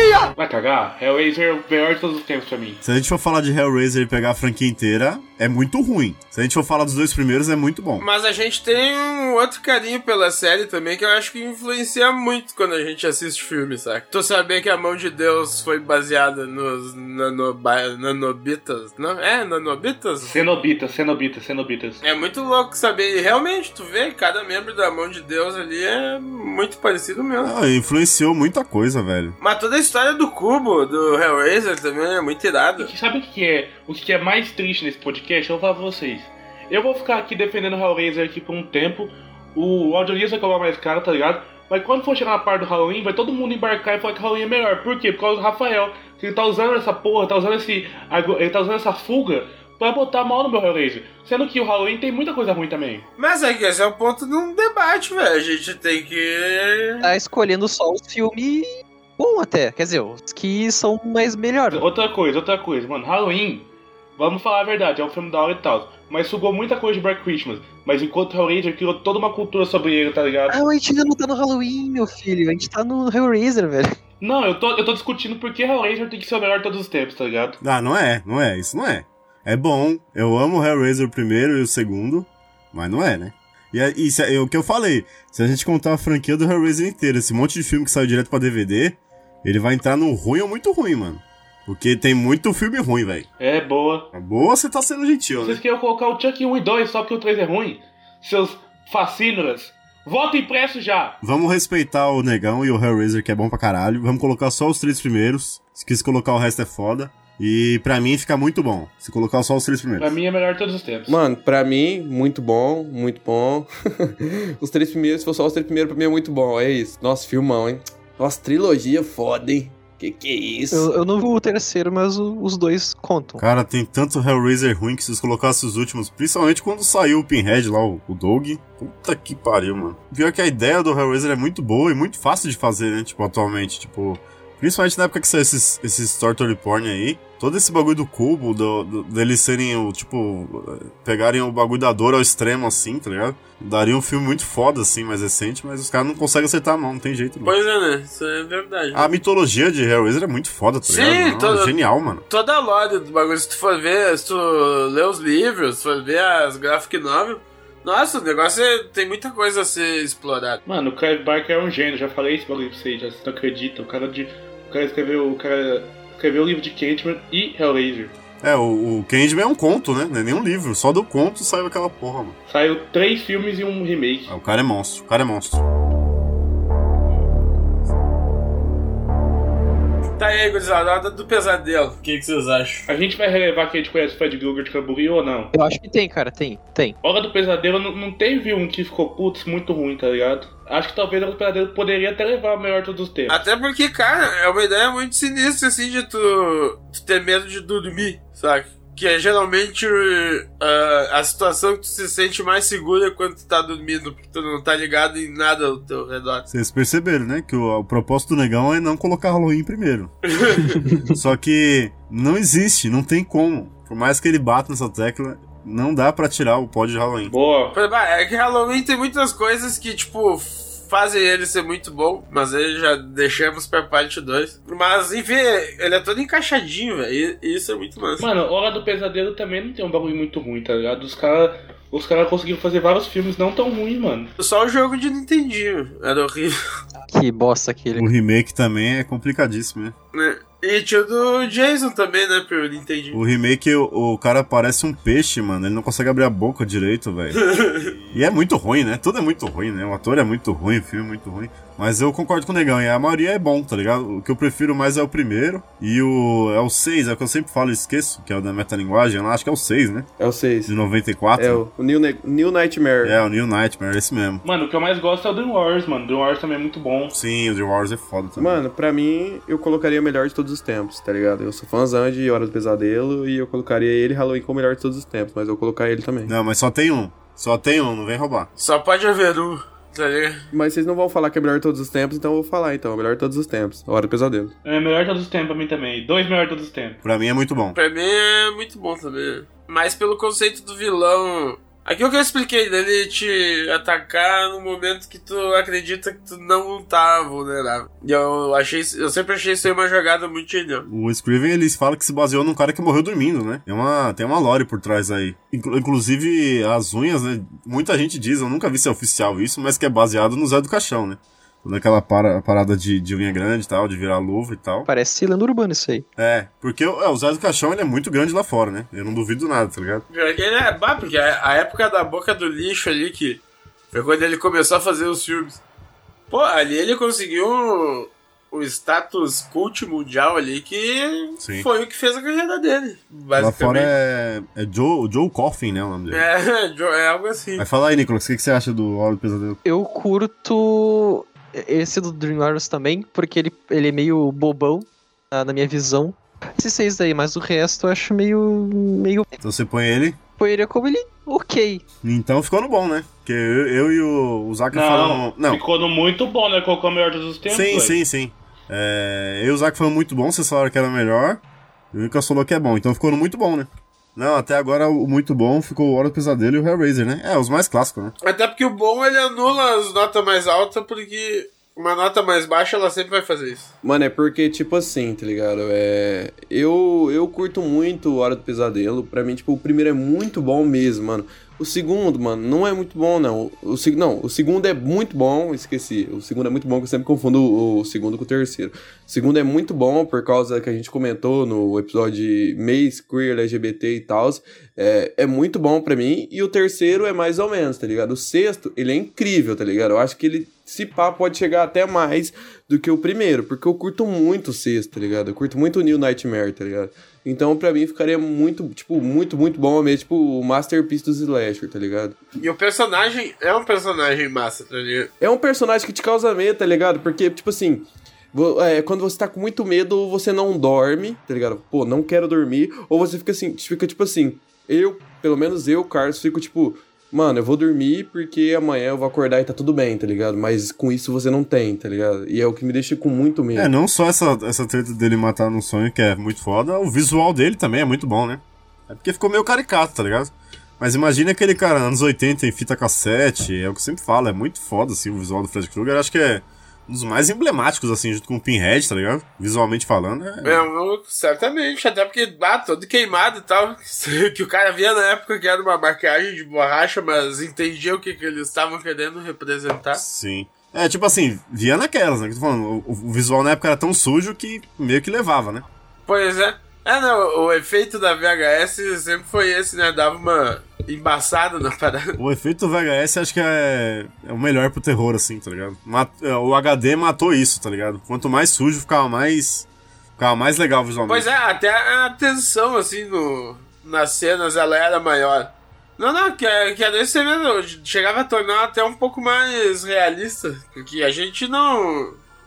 Vai cagar? Hellraiser é o melhor de todos os tempos pra mim. Se a gente for falar de Hellraiser e pegar a franquia inteira, é muito ruim. Se a gente for falar dos dois primeiros, é muito bom. Mas a gente tem um outro carinho pela série também que eu acho que influencia muito quando a gente assiste filme, saca? Tu saber que a mão de Deus foi baseada nos nanoba- nanobitas, não? É, nanobitas? Cenobitas, cenobitas, cenobitas. É muito louco saber. E realmente, tu vê, cada membro da mão de Deus ali é muito parecido mesmo. Ah, influenciou muita coisa, velho. Mas toda a história do cubo, do Hellraiser também é muito irado. E sabe o que é, o que é mais triste nesse podcast? Eu vou falar pra vocês. Eu vou ficar aqui defendendo o Hellraiser aqui por um tempo. O audiolista vai cobrar mais caro, tá ligado? Mas quando for chegar na parte do Halloween, vai todo mundo embarcar e falar que o Halloween é melhor. Por quê? Por causa do Rafael. Que ele tá usando essa porra, tá usando esse. Ele tá usando essa fuga pra botar mal no meu Hellraiser. Sendo que o Halloween tem muita coisa ruim também. Mas é que esse é o ponto de um debate, velho. A gente tem que. Tá escolhendo só os filmes bom até. Quer dizer, os que são mais melhores. Outra coisa, outra coisa, mano, Halloween, vamos falar a verdade, é um filme da hora e tal. Mas sugou muita coisa de Black Christmas. Mas enquanto Hellraiser criou toda uma cultura sobre ele, tá ligado? Ah, mas a gente ainda não tá no Halloween, meu filho. A gente tá no Hellraiser, velho. Não, eu tô, eu tô discutindo porque Hellraiser tem que ser o melhor de todos os tempos, tá ligado? Ah, não é, não é, isso não é. É bom, eu amo o Hellraiser o primeiro e o segundo, mas não é, né? E, é- e se- é o que eu falei, se a gente contar a franquia do Hellraiser inteira, esse monte de filme que saiu direto pra DVD, ele vai entrar no ruim ou muito ruim, mano. Porque tem muito filme ruim, velho. É boa. Boa, você tá sendo gentil, né? Vocês queriam colocar o Chuck 1 e 2 só porque o 3 é ruim? Seus fascínoras. Voto impresso já! Vamos respeitar o Negão e o Hellraiser, que é bom pra caralho. Vamos colocar só os três primeiros. Se quis colocar o resto é foda. E pra mim fica muito bom. Se colocar só os três primeiros. Pra mim é melhor de todos os tempos. Mano, pra mim, muito bom, muito bom. os três primeiros, se for só os três primeiros, pra mim é muito bom. É isso. Nossa, filmão, hein? Nossa, trilogia foda, hein? Que que é isso? Eu, eu não vi o terceiro, mas o- os dois contam. Cara, tem tanto Hellraiser ruim que se você colocasse os últimos, principalmente quando saiu o Pinhead lá, o, o Doug. Puta que pariu, mano. Pior que a ideia do Hellraiser é muito boa e muito fácil de fazer, né? Tipo, atualmente, tipo. Principalmente na época que saiu esses, esses Torture Porn aí. Todo esse bagulho do cubo, do, do- deles serem o, tipo, pegarem o bagulho da dor ao extremo, assim, tá ligado? Daria um filme muito foda, assim, mais recente, mas os caras não conseguem acertar a mão, não tem jeito, não. Pois é, né? Isso é verdade. A mitologia de Hellraiser é muito foda, tá Sim, ligado? Não, toda- é genial, mano. Toda a lore do bagulho, se tu for ver, se tu ler os livros, se for ver as graphic novel, nossa, o negócio é, tem muita coisa a ser explorada. Mano, o Clive Barker é um gênio, já falei esse bagulho pra vocês, já vocês não acreditam. O cara, de, o cara escreveu. O cara escreveu o livro de Candyman e Hellraiser. É, o, o Candyman é um conto, né? Não é nem um livro. Só do conto saiu aquela porra, mano. Saiu três filmes e um remake. Ah, O cara é monstro, o cara é monstro. Tá aí, gurizada, hora do pesadelo. O que, que vocês acham? A gente vai relevar que a gente conhece o Fred Krueger de Cambuí ou não? Eu acho que tem, cara, tem, tem. Hora do Pesadelo não, não teve um que ficou putz muito ruim, tá ligado? Acho que talvez do Pesadelo poderia até levar o melhor de todos os tempos. Até porque, cara, é uma ideia muito sinistra, assim, de tu, tu ter medo de dormir, sabe? Que é geralmente uh, a situação que tu se sente mais segura quando tu tá dormindo, porque tu não tá ligado em nada ao teu redor. Vocês perceberam, né? Que o, o propósito do negão é não colocar Halloween primeiro. Só que não existe, não tem como. Por mais que ele bata nessa tecla, não dá pra tirar o pó de Halloween. Boa. Exemplo, É que Halloween tem muitas coisas que, tipo, fazem ele ser muito bom, mas aí já deixamos pra parte 2. Mas, enfim, ele é todo encaixadinho, velho, e isso é muito massa. Mano, Hora do Pesadelo também não tem um bagulho muito ruim, tá ligado? Os caras os cara conseguiram fazer vários filmes não tão ruins, mano. Só o jogo de Nintendinho era horrível. Que bosta aquele. O remake também é complicadíssimo, né? né? E tinha o do Jason também, né, pro Nintendinho. O remake, o, o cara parece um peixe, mano. Ele não consegue abrir a boca direito, velho. E é muito ruim, né? Tudo é muito ruim, né? O ator é muito ruim, o filme é muito ruim. Mas eu concordo com o Negão, e a maioria é bom, tá ligado? O que eu prefiro mais é o primeiro. E o. É o 6, é o que eu sempre falo e esqueço, que é o da metalinguagem lá. Acho que é o 6, né? É o 6. De 94. É o, o New, Ne- New Nightmare. É, o New Nightmare, esse mesmo. Mano, o que eu mais gosto é o Dream Wars, mano. Dream Wars também é muito bom. Sim, o The Wars é foda também. Mano, pra mim, eu colocaria o melhor de todos os tempos, tá ligado? Eu sou fãzão de Hora do Pesadelo e eu colocaria ele e Halloween como o melhor de todos os tempos, mas eu vou colocar ele também. Não, mas só tem um. Só tem um, não vem roubar. Só pode haver um? Mas vocês não vão falar que é melhor de todos os tempos, então eu vou falar então, o melhor de todos os tempos. Hora do Pesadelo. É melhor de todos os tempos pra mim também. Dois melhores de todos os tempos. Pra mim é muito bom. Pra mim é muito bom também. Mas pelo conceito do vilão. Aquilo que eu expliquei, dele te atacar no momento que tu acredita que tu não tá vulnerável. E eu achei. Eu sempre achei isso aí uma jogada muito genial. O Scriven, eles falam que se baseou num cara que morreu dormindo, né? Tem uma, tem uma lore por trás aí. Inclu- inclusive, as unhas, né? Muita gente diz, eu nunca vi se é oficial isso, mas que é baseado no Zé do Caixão, né? Toda aquela para- parada de, de unha grande e tal, de virar luva e tal. Parece lenda urbana isso aí. É, porque o- é, o Zé do Caixão, ele é muito grande lá fora, né? Eu não duvido nada, tá ligado? Pior que ele é. Bah, porque a, a época da boca do lixo ali, que foi quando ele começou a fazer os filmes. Pô, ali ele conseguiu o, status cult mundial ali, que Sim. foi o que fez a carreira dele. Lá fora Basicamente. é, é Joe, Joe Coffin, né? O nome dele. É, é algo assim. Mas fala aí, Nicolas, o que, que você acha do Hora do Pesadelo? Eu curto esse do Dream Warriors também, porque ele, ele é meio bobão na, na minha visão. Esses seis daí, mas o resto eu acho meio. meio. Então você põe ele. Poeira como ele. ok. Então ficou no bom, né? Porque eu, eu e o, o Zac Não, falamos. Não, ficou no muito bom, né? Colocou o melhor de todos os tempos. sim, velho. sim, sim. É, eu e o Zac falamos muito bom, vocês falaram que era melhor. E o Lucas falou que é bom, então ficou no muito bom, né? Não, até agora o muito bom ficou o Hora do Pesadelo e o Hellraiser, né? É, os mais clássicos, né? Até porque o bom ele anula as notas mais altas, porque uma nota mais baixa, ela sempre vai fazer isso. Mano, é porque, tipo assim, tá ligado? É. Eu, eu curto muito Hora do Pesadelo. Pra mim, tipo, o primeiro é muito bom mesmo, mano. O segundo, mano, não é muito bom, não. O, seg- não, o segundo é muito bom, esqueci. O segundo é muito bom, que eu sempre confundo o, o segundo com o terceiro. O segundo é muito bom, por causa que a gente comentou no episódio de mês queer, LGBT e tal. É, é muito bom pra mim. E o terceiro é mais ou menos, tá ligado? O sexto, ele é incrível, tá ligado? Eu acho que ele, se pá, pode chegar até mais do que o primeiro, porque eu curto muito o sexto, tá ligado? Eu curto muito o New Nightmare, tá ligado? Então, pra mim, ficaria muito, tipo, muito, muito bom mesmo, tipo, o masterpiece dos slasher, tá ligado? E o personagem é um personagem massa, tá ligado? É um personagem que te causa medo, tá ligado? Porque, tipo assim, é, quando você tá com muito medo, você não dorme, tá ligado? Pô, não quero dormir. Ou você fica assim, fica tipo assim, eu, pelo menos eu, Carlos, fico tipo, mano, eu vou dormir porque amanhã eu vou acordar e tá tudo bem, tá ligado? Mas com isso você não tem, tá ligado? E é o que me deixa com muito medo. É, não só essa, essa treta dele matar no sonho, que é muito foda, o visual dele também é muito bom, né? É porque ficou meio caricato, tá ligado? Mas imagina aquele cara, anos 80, em fita cassete, é o que eu sempre falo, é muito foda, assim, o visual do Fred Krueger. Acho que é um dos mais emblemáticos, assim, junto com o Pinhead, tá ligado? Visualmente falando, é... É, eu- certamente, até porque, ah, todo queimado e tal, que o cara via na época que era uma maquiagem de borracha, mas entendia o que, que eles estavam querendo representar. Sim. É, tipo assim, via naquelas, né? Que eu tô falando, o, o visual na época era tão sujo que meio que levava, né? Pois é. É, não, o efeito da VHS sempre foi esse, né? Dava uma embaçada na parada. O efeito VHS acho que é, é o melhor pro terror, assim, tá ligado? Mat- é, o HD matou isso, tá ligado? Quanto mais sujo, ficava mais. Ficava mais legal visualmente. Pois é, até a tensão, assim, no, nas cenas, ela era maior. Não, não, que, que a desse mesmo chegava a tornar até um pouco mais realista. Porque a gente não.